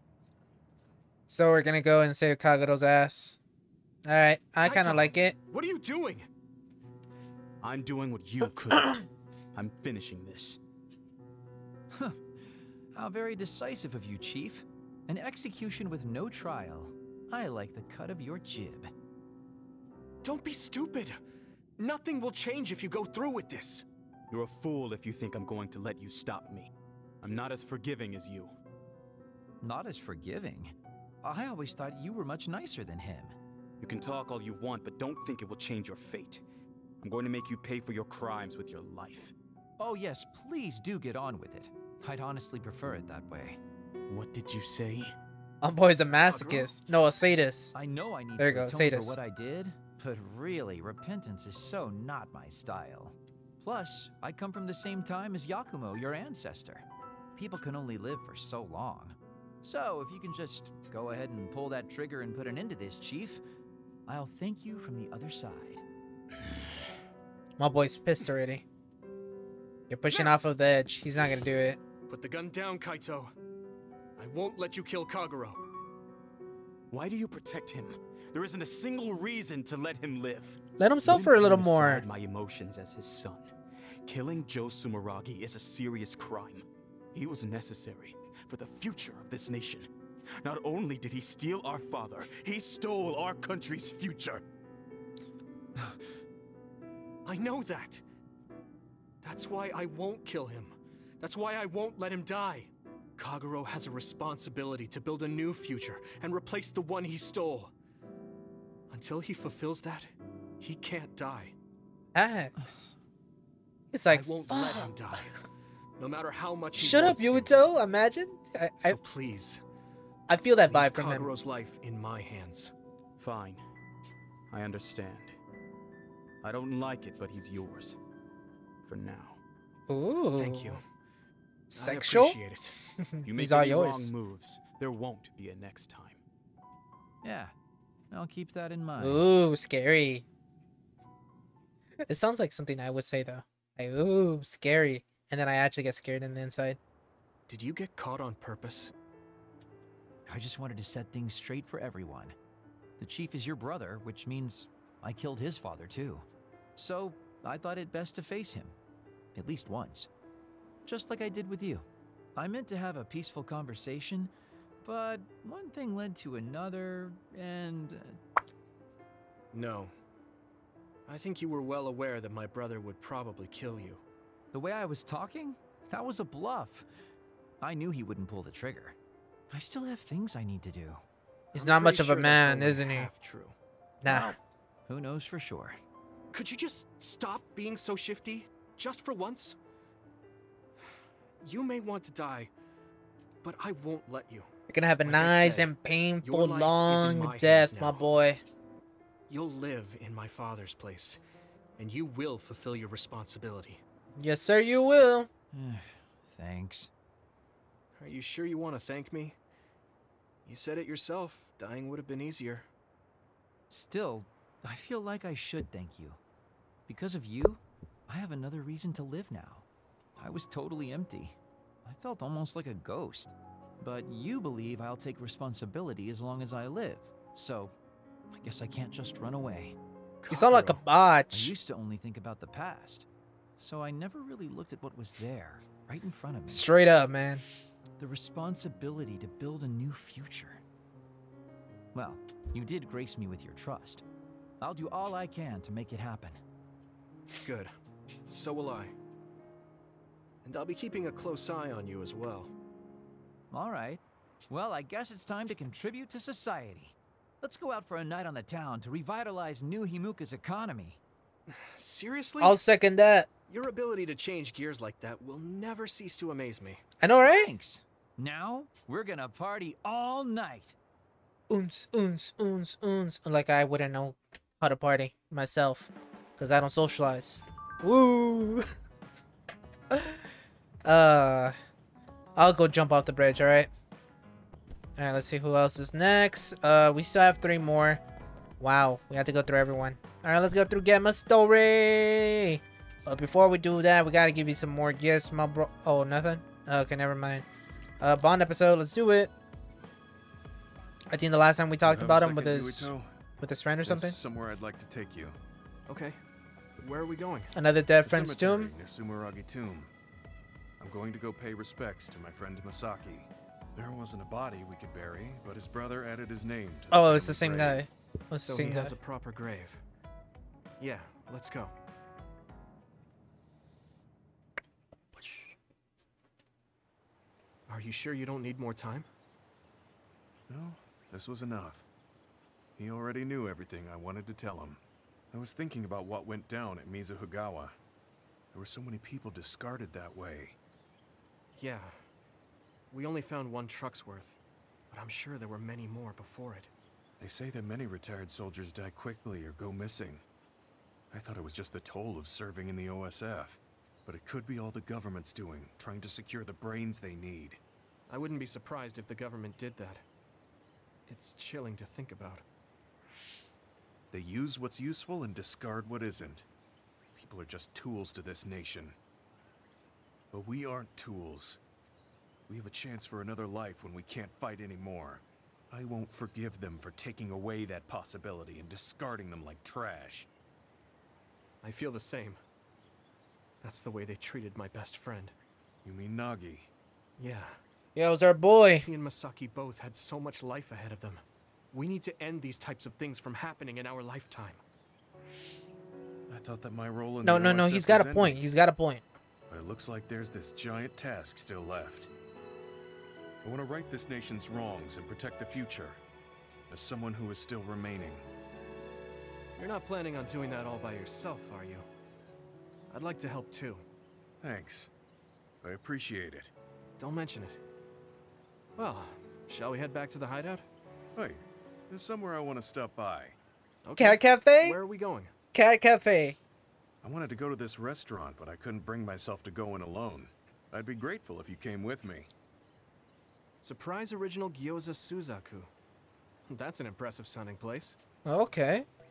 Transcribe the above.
So we're gonna go and save Kagero's ass. Alright, I kinda like it. What are you doing? I'm doing what you couldn't. I'm finishing this. How very decisive of you, Chief. An execution with no trial. I like the cut of your jib. Don't be stupid. Nothing will change if you go through with this. You're a fool if you think I'm going to let you stop me. I'm not as forgiving as you. Not as forgiving. I always thought you were much nicer than him. You can talk all you want, but don't think it will change your fate. I'm going to make you pay for your crimes with your life. Oh yes, please do get on with it. I'd honestly prefer it that way. What did you say? I'm boy's a masochist. No, a sadist. I know I need There you to go, atone sadist. for what I did, but really, repentance is so not my style. Plus, I come from the same time as Yakumo, your ancestor. People can only live for so long. So, if you can just go ahead and pull that trigger and put an end to this, Chief, I'll thank you from the other side. My boy's pissed already. You're pushing off of the edge. He's not gonna do it. Put the gun down, Kaito. I won't let you kill Kagero. Why do you protect him? There isn't a single reason to let him live. Let him suffer a didn't little put more. my emotions as his son. Killing Joe Sumeragi is a serious crime. He was necessary for the future of this nation. Not only did he steal our father, he stole our country's future. I know that. That's why I won't kill him. That's why I won't let him die. Kagero has a responsibility to build a new future and replace the one he stole. Until he fulfills that, he can't die. Axe. It's like, I won't let him die. No matter how much he shut up. Yuito. Imagine. I, So please, I feel that vibe from him. Kagero's life in my hands. Fine. I understand. I don't like it, but he's yours. For now. Ooh. Thank you. Sexual? I appreciate it. You make These are any yours. wrong moves, there won't be a next time. Yeah, I'll keep that in mind. Ooh, scary. It sounds like something I would say though. Like, ooh, scary. And then I actually get scared in the inside. Did you get caught on purpose? I just wanted to set things straight for everyone. The chief is your brother, which means I killed his father too. So I thought it best to face him, at least once. Just like I did with you. I meant to have a peaceful conversation, but one thing led to another, and. uh, No. I think you were well aware that my brother would probably kill you. The way I was talking? That was a bluff. I knew he wouldn't pull the trigger. I still have things I need to do. He's I'm not much pretty of a sure man, isn't he? half true. Nah. Well, who knows for sure? Could you just stop being so shifty? Just for once? You may want to die, but I won't let you. You're gonna have a Like nice said, and painful, your life is in long my death, my boy. You'll live in my father's place, and you will fulfill your responsibility. Yes, sir, you will. Thanks. Are you sure you want to thank me? You said it yourself. Dying would have been easier. Still, I feel like I should thank you. Because of you, I have another reason to live now. I was totally empty. I felt almost like a ghost. But you believe I'll take responsibility as long as I live. So, I guess I can't just run away. You sound like a botch. I used to only think about the past. So I never really looked at what was there, right in front of me. Straight up, man. The responsibility to build a new future. Well, you did grace me with your trust. I'll do all I can to make it happen. Good. So will I. And I'll be keeping a close eye on you as well. All right. Well, I guess it's time to contribute to society. Let's go out for a night on the town to revitalize New Himuka's economy. Seriously? I'll second that. Your ability to change gears like that will never cease to amaze me. I know, right? Thanks. Now, we're gonna party all night. Uns, uns, uns, uns. Like I wouldn't know how to party myself. Because I don't socialize. Woo! uh, I'll go jump off the bridge, alright? Alright, let's see who else is next. Uh, we still have three more. Wow, we have to go through everyone. Alright, let's go through Get My Story! But before we do that, we gotta give you some more gifts, my bro- Oh, nothing? Okay, never mind. Uh, Bond episode, let's do it. I think the last time we talked about him with his with his friend or There's something. Somewhere I'd like to take you. Okay. Where are we going? Another dead The friend's tomb. near Sumeragi Tomb. I'm going to go pay respects to my friend Masaki. There wasn't a body we could bury, but his brother added his name. To Oh, it's the same grave. guy. It's the So same he guy. has a proper grave. Yeah, let's go. Are you sure you don't need more time? No, this was enough. He already knew everything I wanted to tell him. I was thinking about what went down at Mizuhigawa. There were so many people discarded that way. Yeah. We only found one truck's worth, but I'm sure there were many more before it. They say that many retired soldiers die quickly or go missing. I thought it was just the toll of serving in the OSF. But it could be all the government's doing, trying to secure the brains they need. I wouldn't be surprised if the government did that. It's chilling to think about. They use what's useful and discard what isn't. People are just tools to this nation. But we aren't tools. We have a chance for another life when we can't fight anymore. I won't forgive them for taking away that possibility and discarding them like trash. I feel the same. That's the way they treated my best friend. You mean Nagi? Yeah, Yeah, it was our boy. he and Masaki both had so much life ahead of them. We need to end these types of things from happening in our lifetime. I thought that my role in No, the no, no. OSF He's got a was point. He's got a point. But it looks like there's this giant task still left. I want to right this nation's wrongs and protect the future. As someone who is still remaining. You're not planning on doing that all by yourself, are you? I'd like to help too. Thanks. I appreciate it. Don't mention it. Well, Shall we head back to the hideout? Wait, there's somewhere I want to stop by. Okay. Cat Cafe? Where are we going? Cat Cafe. I wanted to go to this restaurant, but I couldn't bring myself to go in alone. I'd be grateful if you came with me. Surprise original gyoza Suzaku. That's an impressive sounding place. Okay.